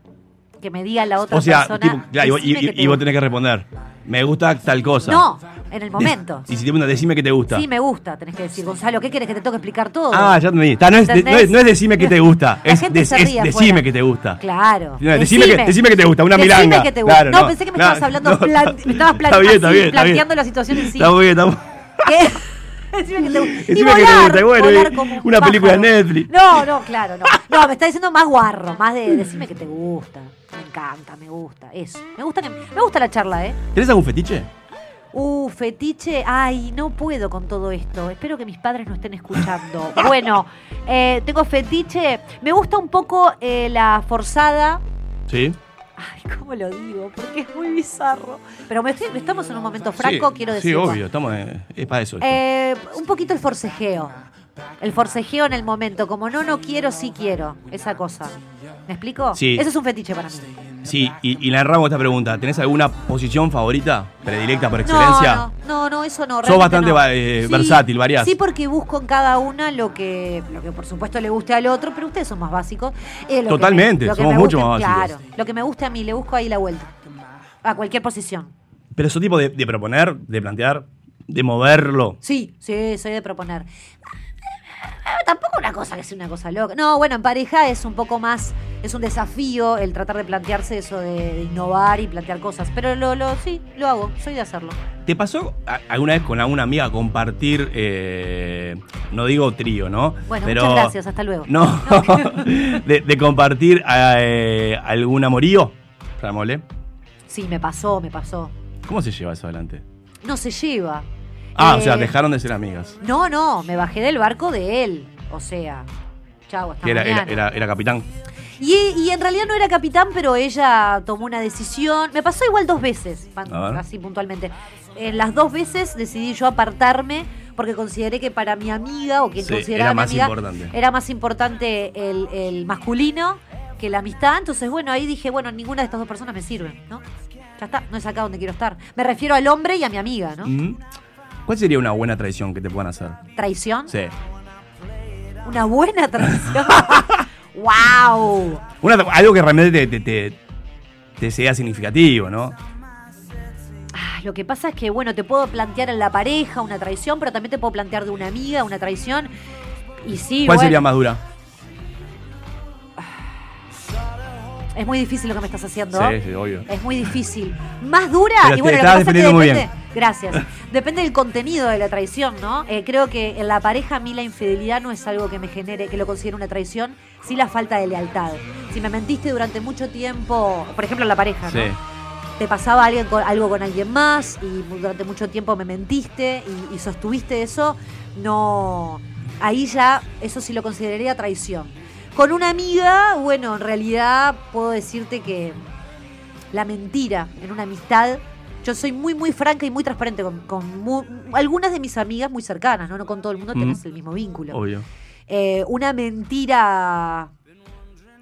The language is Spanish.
Que me diga la otra o sea, persona. tipo, claro, y, decime y- que te y vos gusta. tenés que responder. Me gusta tal cosa. No, en el momento. De- y si te preguntan, decime que te gusta. Sí, me gusta, tenés que decir. Gonzalo, ¿qué querés que te tengo que explicar todo? Ah, ya entendí. Está, no, es, de- no, es, ¿Entendés? no es decime que te gusta. La es gente de- se es ríe decime afuera. que te gusta. Claro. No, decime que- decime que te gusta, una decime milanga. que te gusta. Claro, no, no, pensé que me claro, estabas hablando, no, plan- me estabas plan- está bien, está así, bien, está bien. planteando la situación en sí. Está muy bien, está muy- ¿Qué? Decime que te gusta. Y Decime que te volar, gusta, bueno, volar y como un una película pájaro. de Netflix. No, no, claro, no. No, me está diciendo más guarro, más de decime que te gusta. Me encanta, me gusta, eso. Me gusta, que, me gusta la charla, ¿eh? ¿Tenés algún fetiche? Uh, fetiche. Ay, no puedo con todo esto. Espero que mis padres no estén escuchando. Bueno, eh, tengo fetiche. Me gusta un poco eh, la forzada. Sí. Ay, ¿cómo lo digo? Porque es muy bizarro. Pero me estoy- estamos en un momento franco, Sí, quiero Sí, decir. obvio, estamos, eh, es para eso. esto. Eh, un poquito el forcejeo. El forcejeo en el momento. Como no, no quiero, sí quiero. Esa cosa. ¿Me explico? Sí. Eso es un fetiche para mí. Sí, y, y le enramos esta pregunta. ¿Tenés alguna posición favorita, predilecta por excelencia? No, no, no, no, eso no. Sos realmente bastante no. va- eh, versátil, variás. Sí, porque busco en cada una lo que, lo que por supuesto le guste al otro, pero ustedes son más básicos. Eh, lo que Totalmente, lo que somos guste- mucho más básicos. Claro, lo que me guste a mí, le busco ahí la vuelta. A cualquier posición. Pero eso tipo de, de proponer, de plantear, de moverlo. Sí, sí, soy de proponer. Tampoco una cosa que sea una cosa loca. No, bueno, en pareja es un poco más, es un desafío el tratar de plantearse eso de, de innovar y plantear cosas. Pero lo, lo, sí, lo hago, soy de hacerlo. ¿Te pasó a- alguna vez con alguna amiga compartir, eh, no digo trío, ¿no? Bueno, muchas gracias, hasta luego. No, de, de compartir eh, algún amorío, Ramole. Sí, me pasó, me pasó. ¿Cómo se lleva eso adelante? No se lleva. Ah, o Eh, sea, dejaron de ser amigas. No, no, me bajé del barco de él. O sea, chau, hasta Que era, era, mañana. era- era capitán. Y, y en realidad no era capitán, pero ella tomó una decisión. Me pasó igual dos veces, pan- A ver. así puntualmente. En las dos veces decidí yo apartarme porque consideré que para mi amiga o quien Sí, consideraba era mi más amiga, importante. era más importante el, el masculino que la amistad. Entonces, bueno, ahí dije, bueno, ninguna de estas dos personas me sirve, ¿no? Ya está, no es acá donde quiero estar. Me refiero al hombre y a mi amiga, ¿no? Mm. ¿Cuál sería una buena traición que te puedan hacer? Traición. Sí. Una buena traición. ¡Wow! Una- algo que realmente te, te, te- te sea significativo, ¿no? Ah, Lo que pasa es que, bueno, te puedo plantear en la pareja una traición, pero también te puedo plantear de una amiga una traición. Y sí, ¿Cuál bueno, sería más dura? es muy difícil lo que me estás haciendo. ¿ah? Sí, sí, obvio. Es muy difícil. Más dura. Pero y te bueno, lo que estabas pasa es que defendiendo muy depende- Gracias. Depende del contenido de la traición, ¿no? Eh, creo que en la pareja a mí la infidelidad no es algo que me genere, que lo considere una traición, sí la falta de lealtad. Si me mentiste durante mucho tiempo, por ejemplo en la pareja, ¿no? Sí. te pasaba alguien con- algo con alguien más y durante mucho tiempo me mentiste y, y sostuviste eso, no. Ahí ya eso sí lo consideraría traición. Con una amiga, bueno, en realidad puedo decirte que la mentira en una amistad. Yo soy muy, muy franca y muy transparente con, con mu- algunas de mis amigas muy cercanas, ¿no? No con todo el mundo Mm. tenés el mismo vínculo Obvio. eh, una mentira